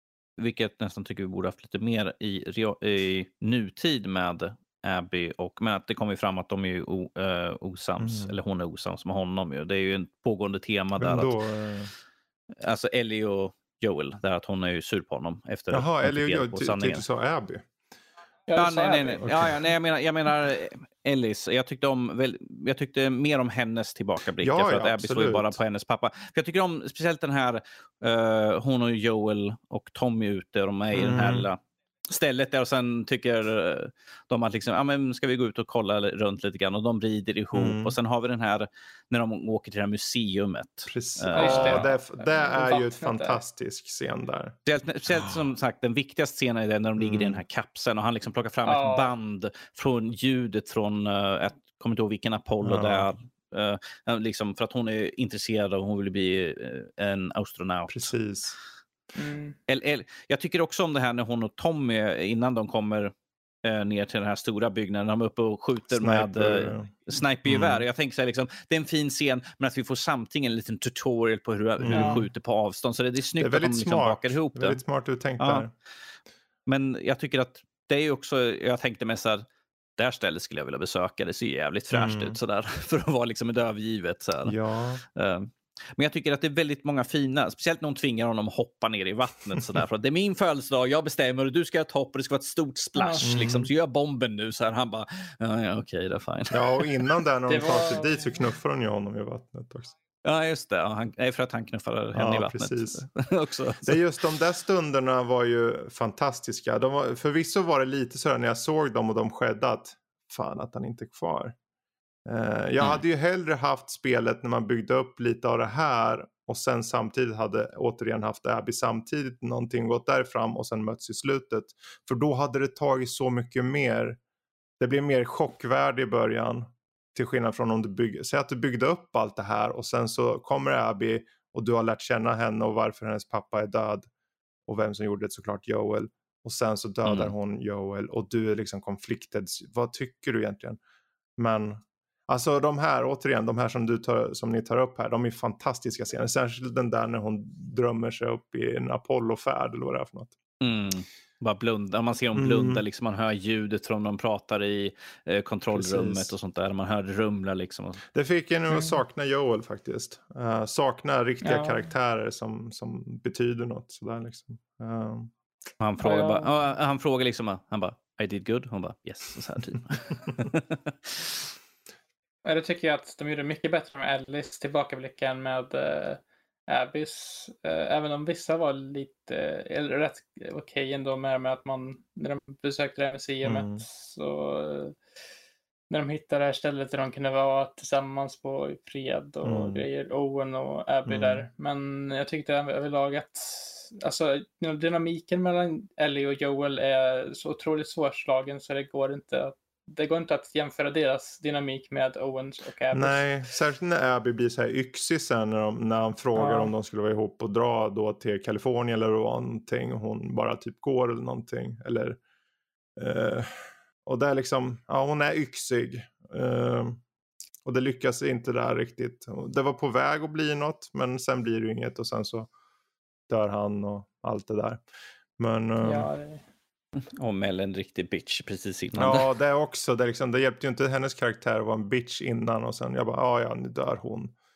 vilket jag nästan tycker vi borde haft lite mer i, i nutid med Abby. Och, men att det kommer fram att de är ju o, uh, osams, mm. eller hon är osams med honom. Ju. Det är ju en pågående tema men där. Då, att, uh... Alltså Ellie och Joel, där att hon är ju sur på honom. Efter Jaha, Ellie och Joel, tyckte du sa Abby? Ja, nej, nej, nej. Okay. Ja, ja, nej jag, menar, jag menar Ellis. Jag tyckte, om, jag tyckte mer om hennes tillbakablickar. Ja, för att ja, Abby står ju bara på hennes pappa. För jag tycker om speciellt den här, uh, hon och Joel och Tommy ute. De är i mm. den här mm. lilla stället där och sen tycker eh, de att liksom, ja, men ska vi gå ut och kolla runt lite grann och de rider ihop mm. och sen har vi den här när de åker till det här museumet. Precis. Uh, ja, det, det är ju ett fantastisk scen där. Speciellt som sagt den viktigaste scenen är när de ligger mm. i den här kapseln och han liksom plockar fram ja. ett band från ljudet från, uh, jag kommer inte ihåg vilken Apollo ja. det är. Uh, liksom för att hon är intresserad och hon vill bli en astronaut. Precis. Mm. Jag tycker också om det här när hon och Tommy, innan de kommer eh, ner till den här stora byggnaden, de är uppe och skjuter Sniper, med eh, snipergevär. Mm. Jag tänker så här, liksom, det är en fin scen, men att vi får samtidigt en liten tutorial på hur, mm. hur du skjuter på avstånd. Så det, det är snyggt det är att de liksom bakar ihop det. Det är väldigt smart uttänkt ja. där. Men jag tycker att det är också, jag tänkte mest så här, där stället skulle jag vilja besöka. Det ser jävligt fräscht mm. ut sådär, för att vara liksom ett övergivet. Så här. Ja. Uh, men jag tycker att det är väldigt många fina, speciellt när hon tvingar honom att hoppa ner i vattnet. Sådär, för att det är min födelsedag, jag bestämmer och du ska ha ett hopp och det ska vara ett stort splash. Mm. Liksom, så gör bomben nu. Så här, han bara, ja, ja okej, det är fine. Ja, och innan där när de tar sig dit så knuffar hon ju honom i vattnet också. Ja, just det. Ja, han, nej, för att han knuffar henne ja, i vattnet. Precis. också, det är just de där stunderna var ju fantastiska. De var, förvisso var det lite sådär när jag såg dem och de skedde att fan att han inte är kvar. Uh, jag mm. hade ju hellre haft spelet när man byggde upp lite av det här och sen samtidigt hade återigen haft Abby samtidigt någonting gått därifrån och sen mötts i slutet. För då hade det tagit så mycket mer. Det blir mer chockvärde i början till skillnad från om du bygger, säg att du byggde upp allt det här och sen så kommer Abby och du har lärt känna henne och varför hennes pappa är död och vem som gjorde det såklart Joel och sen så dödar mm. hon Joel och du är liksom konfliktad. Vad tycker du egentligen? Men alltså de här återigen, de här som, du tar, som ni tar upp här, de är fantastiska scener. Särskilt den där när hon drömmer sig upp i en Apollo-färd eller vad det är för något. Mm. Bara blunda. Man ser dem blunda, mm. liksom, man hör ljudet från de pratar i eh, kontrollrummet Precis. och sånt där. Man hör rumla liksom. Det fick en att sakna Joel faktiskt. Uh, sakna riktiga ja. karaktärer som, som betyder något. Sådär, liksom. Uh. Han frågar, ja, bara, uh, han frågar liksom, han bara I did good. Hon bara yes. Så här typ. det tycker jag att de gjorde mycket bättre med Alice tillbakablicken med uh, Abbys, eh, även om vissa var lite, eller rätt okej okay ändå med, med att man, när de besökte det här museet mm. så när de hittade det här stället där de kunde vara tillsammans på fred och mm. grejer, Owen och Abby mm. där. Men jag tyckte överlag att alltså, dynamiken mellan Ellie och Joel är så otroligt svårslagen så det går inte att det går inte att jämföra deras dynamik med Owens och Abbys. Nej, särskilt när Abby blir så här yxig sen när, de, när han frågar ja. om de skulle vara ihop och dra då till Kalifornien eller någonting och hon bara typ går eller någonting. Eller, eh, och det är liksom, ja hon är yxig. Eh, och det lyckas inte där riktigt. Det var på väg att bli något men sen blir det inget och sen så dör han och allt det där. Men, eh, ja, det... Och Mel en riktig bitch precis innan. Ja, det också. Det, liksom, det hjälpte ju inte hennes karaktär att vara en bitch innan och sen jag bara, ja ja, nu dör hon.